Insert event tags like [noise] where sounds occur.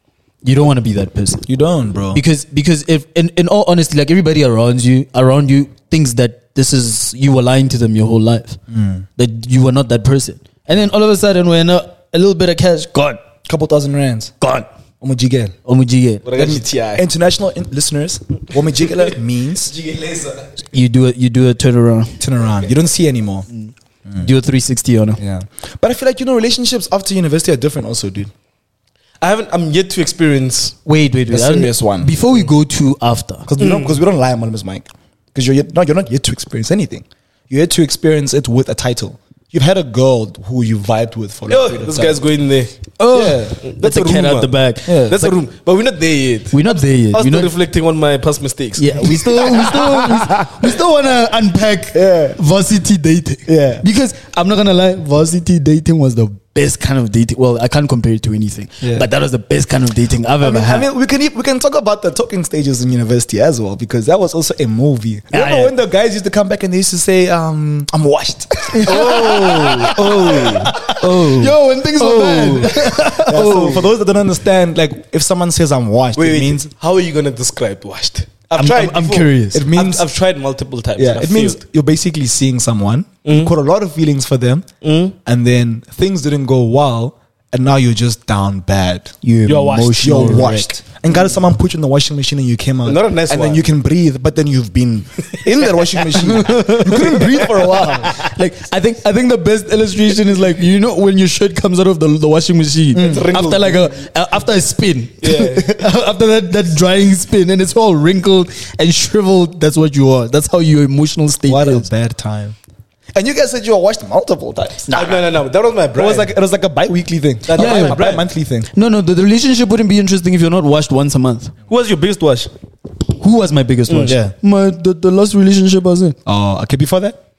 You don't want to be that person. You don't, bro. because because if in, in all honesty like everybody around you around you thinks that this is you were lying to them your whole life Hmm. that you were not that person and then all of a sudden when a, a little bit of cash gone couple thousand rands. gone Omujigel. Omujiye. But I got GTI. Uh, International in- listeners, omujigela [laughs] means you do a, you do a turnaround turn around. You don't see anymore. do a 360 on her. Hmm. Yeah. But I feel like, you know, relationships after university are different also, dude. I haven't. I'm yet to experience. wait wait wait The I don't- serious one. before we go to after Because we don't because we don't lie, Malam is Mike. Because you're yet, no, you're not yet to experience anything. You're yet to experience it with a title. You've had a girl who you vibed with for a Yo, period of this time. Oh, guy's going there. Oh, that's a a cat out rumor. the bag Yeah. That's a room, but we're not there yet. we're not there yet I was we're still not reflecting on my past mistakes. Yeah, we still, we still, we still, we still want to unpack Yeah. varsity dating. Yeah. because I'm not gonna lie, varsity dating was the best kind of dating. Well, I can't compare it to anything, Yeah. but that was the best kind of dating I've I ever mean, I had. mean, we can e- we can talk about the talking stages in university as well because that was also a movie. Yeah, Remember yeah. when the guys used to come back and they used to say, um, "I'm [laughs] washed." oh, Yo, when things Oh. were bad. Yeah, so Oh, for those that don't understand, like if someone says "I'm washed," Wait, it wait. means how are you gonna describe washed? I've I'm- tried. I'm- I'm before. curious. It means- I've, I've tried multiple times. yeah, and it I've means failed. you're basically seeing someone Mm. you caught a lot of feelings for them, and then things didn't go well, and now you're just down bad. You're you're washed. emotional You're wreck. washed. And got someone put you in the washing machine and you came out. Not a nice And then one. you can breathe, but then you've been in that washing [laughs] machine. You couldn't breathe for a while. [laughs] like I think I think the best illustration is like you know when your shirt comes out of the, the washing machine Mm. wrinkled. after like a uh, after a spin Yeah. [laughs] after that that drying spin and it's all wrinkled and shriveled that's what you are that's how your emotional state What a is bad time. And you guys said you were washed multiple times. Uh, no, no, no. That was my It bride. was like it was like a bi-weekly thing. That- yeah, yeah, a Brian. bi-monthly thing. no no the, the relationship wouldn't be interesting if you're not washed once a month who was your biggest wash? who was my biggest Mm. wash yeah. my the, the last relationship I was in Oh, okay. Before that,